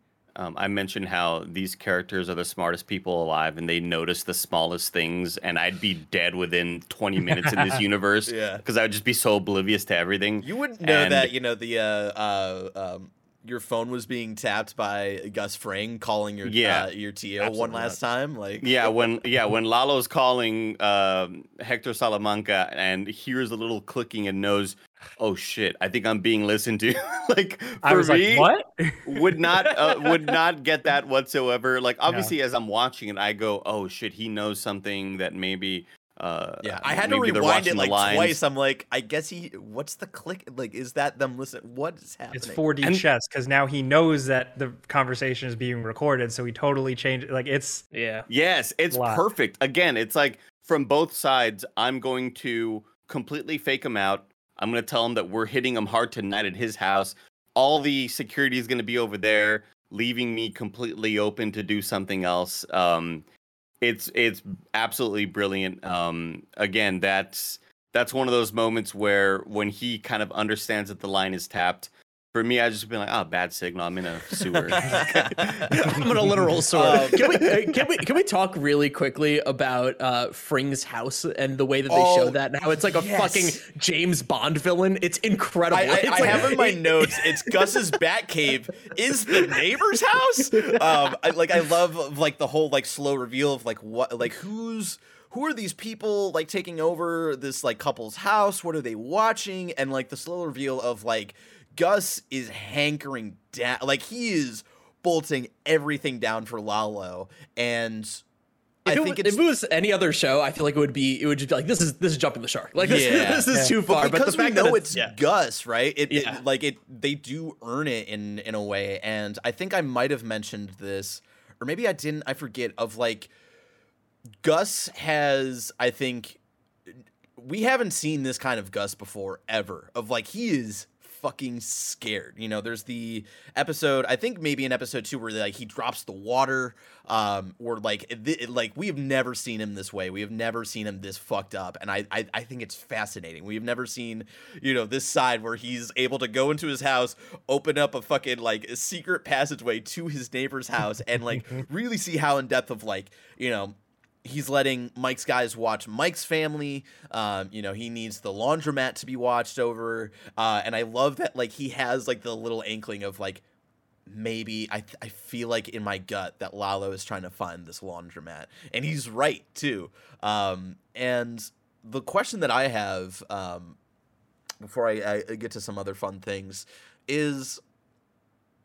Um, I mentioned how these characters are the smartest people alive, and they notice the smallest things, and I'd be dead within 20 minutes in this universe. Yeah. because I would just be so oblivious to everything. you wouldn't know and- that you know the uh, uh, um, your phone was being tapped by Gus Fring calling your Yeah, uh, your tío one last time like Yeah, when yeah when Lalo's calling um, Hector Salamanca and hears a little clicking and knows, oh shit, I think I'm being listened to. like for I was me, like, what? would not uh, would not get that whatsoever. Like obviously, as I'm watching it, I go, "Oh shit, he knows something that maybe." Uh, Yeah, I had to rewind it like lines. twice. I'm like, I guess he. What's the click? Like, is that them listen? What is happening? It's 4D And- chess because now he knows that the conversation is being recorded, so he totally changed. Like it's Yeah. Yes, it's perfect. Again, it's like from both sides. I'm going to completely fake him out. I'm going to tell him that we're hitting him hard tonight at his house. All the security is going to be over there, leaving me completely open to do something else. Um, it's it's absolutely brilliant. Um, again, that's that's one of those moments where when he kind of understands that the line is tapped. For me, I just been like, oh, bad signal. I'm in a sewer. I'm in a literal sewer. Um, can we can we can we talk really quickly about uh Fring's house and the way that they Oh, show that now? It's like a yes. fucking James Bond villain. It's incredible. I, I, It's I like- have in my notes. It's Gus's Batcave is the neighbor's house. Um, I, like I love like the whole like slow reveal of like what like who's who are these people like taking over this like couple's house? What are they watching? And like the slow reveal of like Gus is hankering down, like he is bolting everything down for Lalo, and I If it, think was, it's if it was any other show, I feel like it would be it would just be like this is this is jumping the shark. Like this, Yeah. this is Yeah. too far. But, because the fact we know that it's, yeah. Gus, right? It, it- like it they do earn it in in a way, and I think I might have mentioned this, or maybe I didn't. I forget. Of like, Gus has, I think, we haven't seen this kind of Gus before ever. Of like, he is fucking scared. You know, there's the episode. I think maybe in episode two where like he drops the water. Um, or like, it, like we have never seen him this way. We have never seen him this fucked up, and I, I, I think it's fascinating. We have never seen, you know, this side where he's able to go into his house, open up a fucking like a secret passageway to his neighbor's house, and like really see how in depth of like, you know, he's letting Mike's guys watch Mike's family. Um, you know, he needs the laundromat to be watched over. Uh, and I love that like he has like the little inkling of like maybe I I feel like in my gut that Lalo is trying to find this laundromat. And he's right too. Um, and the question that I have um, before I, I get to some other fun things is